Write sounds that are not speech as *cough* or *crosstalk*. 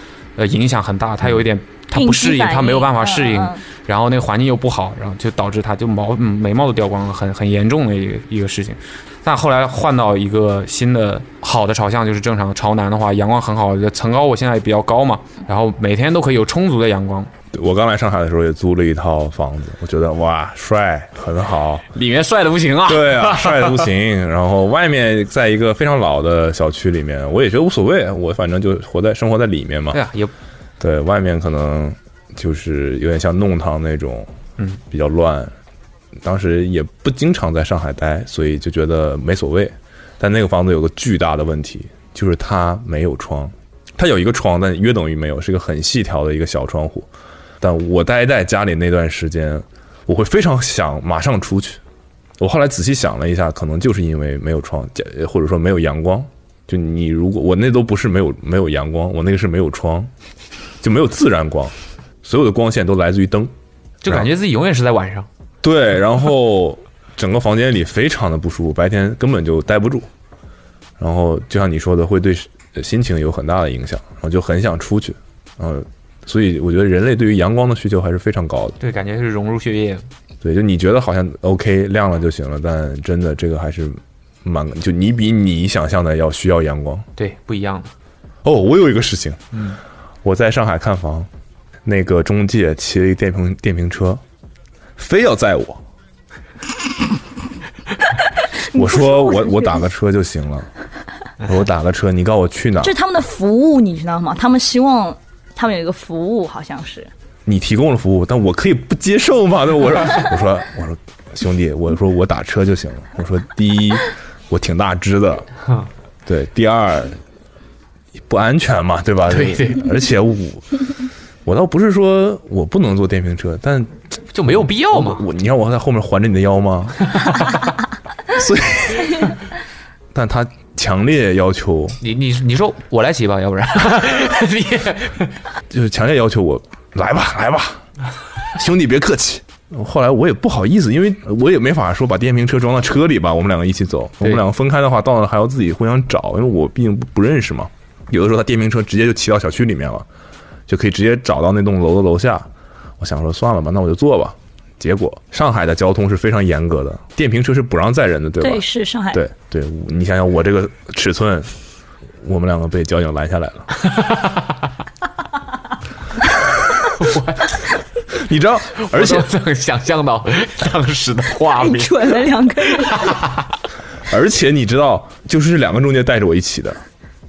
呃影响很大，它有一点它应不激适应，反它没有应办法嗯适应，嗯然后那个环境又不好，然后就导致他就毛嗯眉毛都掉光了，很很严重的一个一个事情。但后来换到一个新的好的朝向，就是正常朝南的话，阳光很好，层高我现在也比较高嘛，然后每天都可以有充足的阳光，对我刚来上海的时候也租了一套房子，我觉得哇，帅，很好。里面帅的不行啊。对 *laughs* 啊，帅的不行。然后外面在一个非常老的小区里面，我也觉得无所谓，啊我反正就活在生活在里面嘛对。啊，也对外面可能就是有点像弄堂那种，嗯，比较乱。当时也不经常在上海待，所以就觉得没所谓。但那个房子有个巨大的问题，就是它没有窗，它有一个窗，但约等于没有，是一个很细条的一个小窗户。但我待在家里那段时间，我会非常想马上出去。我后来仔细想了一下，可能就是因为没有窗，加或者说没有阳光。就你如果我那都不是没有没有阳光，我那个是没有窗，就没有自然光，所有的光线都来自于灯。就感觉自己永远是在晚上。对，然后整个房间里非常的不舒服，白天根本就待不住。然后就像你说的，会对呃心情有很大的影响，然后就很想出去。嗯，所以我觉得人类对于阳光的需求还是非常高的。对，感觉是融入血液。对，就你觉得好像 OK 亮了就行了，但真的这个还是蛮就你比你想象的要需要阳光。对，不一样的。哦，我有一个事情，嗯，我在上海看房，那个中介骑了一电瓶电瓶车，非要载 *laughs* 我。我说我我打个车就行了，我说我打个车，你告诉我去哪儿就？是他们的服务，你知道吗？他们希望他们有一个服务，好像是你提供了服务，但我可以不接受吗？对，我说我说我说兄弟，我说我打车就行了。我说第一，我挺大只的，对，第二不安全嘛，对吧？对对，而且我我倒不是说我不能坐电瓶车，但就没有必要嘛。我你让我在后面环着你的腰 *laughs* 吗？所以， *laughs* 但他强烈要求，你你你说我来骑吧，要不然你就是强烈要求我来吧，来吧，兄弟别客气。后来我也不好意思，因为我也没法说把电瓶车装到车里吧，我们两个一起走。我对们两个分开的话，到那还要自己互相找，因为我毕竟不不认识嘛。有的时候他电瓶车直接就骑到小区里面了，就可以直接找到那栋楼的楼下。我想说算了吧，那我就坐吧。结果上海的交通是非常严格的，电瓶车是不让载人的，对吧？是上海。对对，我你想想我这个尺寸，我们两个被交警拦下来 *laughs* 了。你知道，而且我都能 *laughs* 想象 *laughs* 到当时的画太面。蠢了，两个人而且你知道，就是两个中介带着我一起的，